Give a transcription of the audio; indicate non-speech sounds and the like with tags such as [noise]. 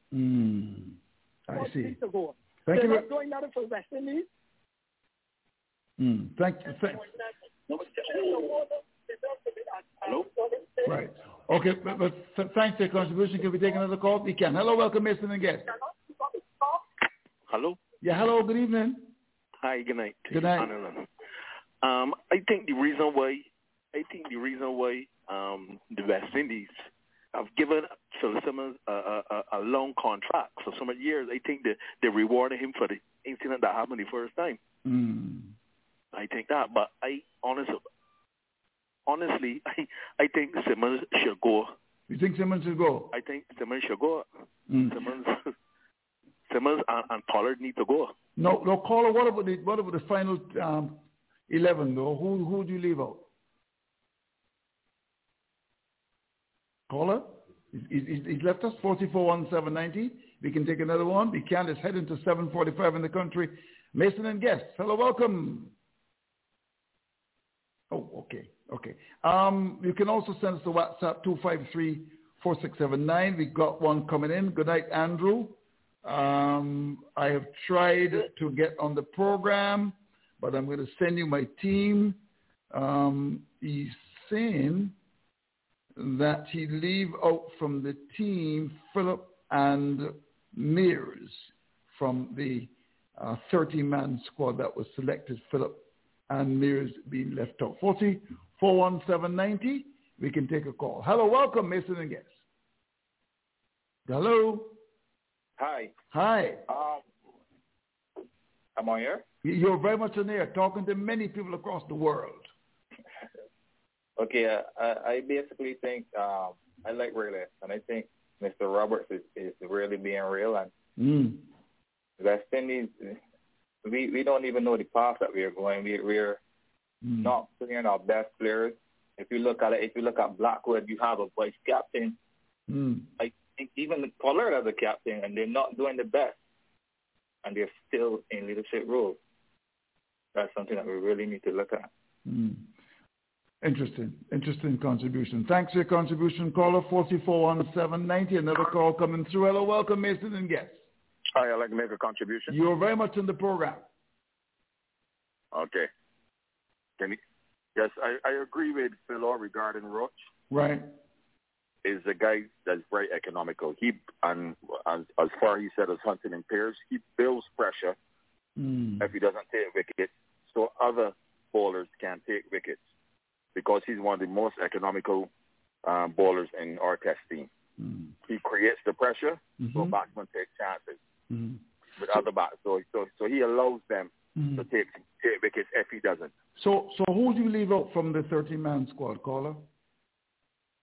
Mm. I What see. needs to go? Thank They're you. not doing nothing for West Indies. Mm. Thank you. Thank, Hello? right. Okay, but, but thanks for your contribution. Can we take another call? We can. Hello, welcome, Mr. and guest. Hello. Yeah, hello, good evening. Hi. Good night. Good night. Anand. Um, I think the reason why, I think the reason why um, the West Indies have given Phil Simmons a, a, a- a long contract for so many years, I think that they rewarded him for the incident that happened the first time. Mm. I think that, but I honestly, honestly, [laughs] I I think Simmons should go. You think Simmons should go? I think Simmons should go. Mm. Simmons, [laughs] Simmons and, and Pollard need to go. No, no, caller. What about the what about the final um, eleven though? Who who do you leave out? Caller, he's, he's, he's left us forty four one seven ninety. We can take another one. We can. It's heading to seven forty five in the country. Mason and guests, hello, welcome. Oh, okay, okay. Um, you can also send us a WhatsApp two five three four six seven nine. We've got one coming in. Good night, Andrew. Um, I have tried to get on the program, but I'm going to send you my team. Um, he's saying that he leave out from the team Philip and Mayers from the uh, 30-man squad that was selected. Philip and Mayers being left out. 40 41790. We can take a call. Hello, welcome, Mason and guests. Hello. Hi. Hi. Um, am I here? You're very much on air, talking to many people across the world. Okay, uh, I, I basically think um, I like realists, and I think Mr. Roberts is, is really being real. And Mm. West Indies, we we don't even know the path that we are going. We we're Mm. not putting our best players. If you look at it, if you look at Blackwood, you have a vice captain. Mm. I think even Pollard as a captain, and they're not doing the best, and they're still in leadership roles. That's something that we really need to look at. Mm. Interesting. Interesting contribution. Thanks for your contribution, caller 441790. Another call coming through. Hello, welcome, Mason and guests. Hi, I'd like to make a contribution. You're very much in the program. Okay. Can you, yes, I, I agree with Philo regarding Roach. Right. Is a guy that's very economical. He and as, as far he said as hunting in pairs, he builds pressure Mm. if he doesn't take wickets, so other bowlers can take wickets because he's one of the most economical um, bowlers in our test team. Mm. He creates the pressure, so Mhm. batsmen take chances Mm. with other bats. So, so, so he allows them Mm. to take take wickets if he doesn't. So, so who do you leave out from the 30-man squad, caller?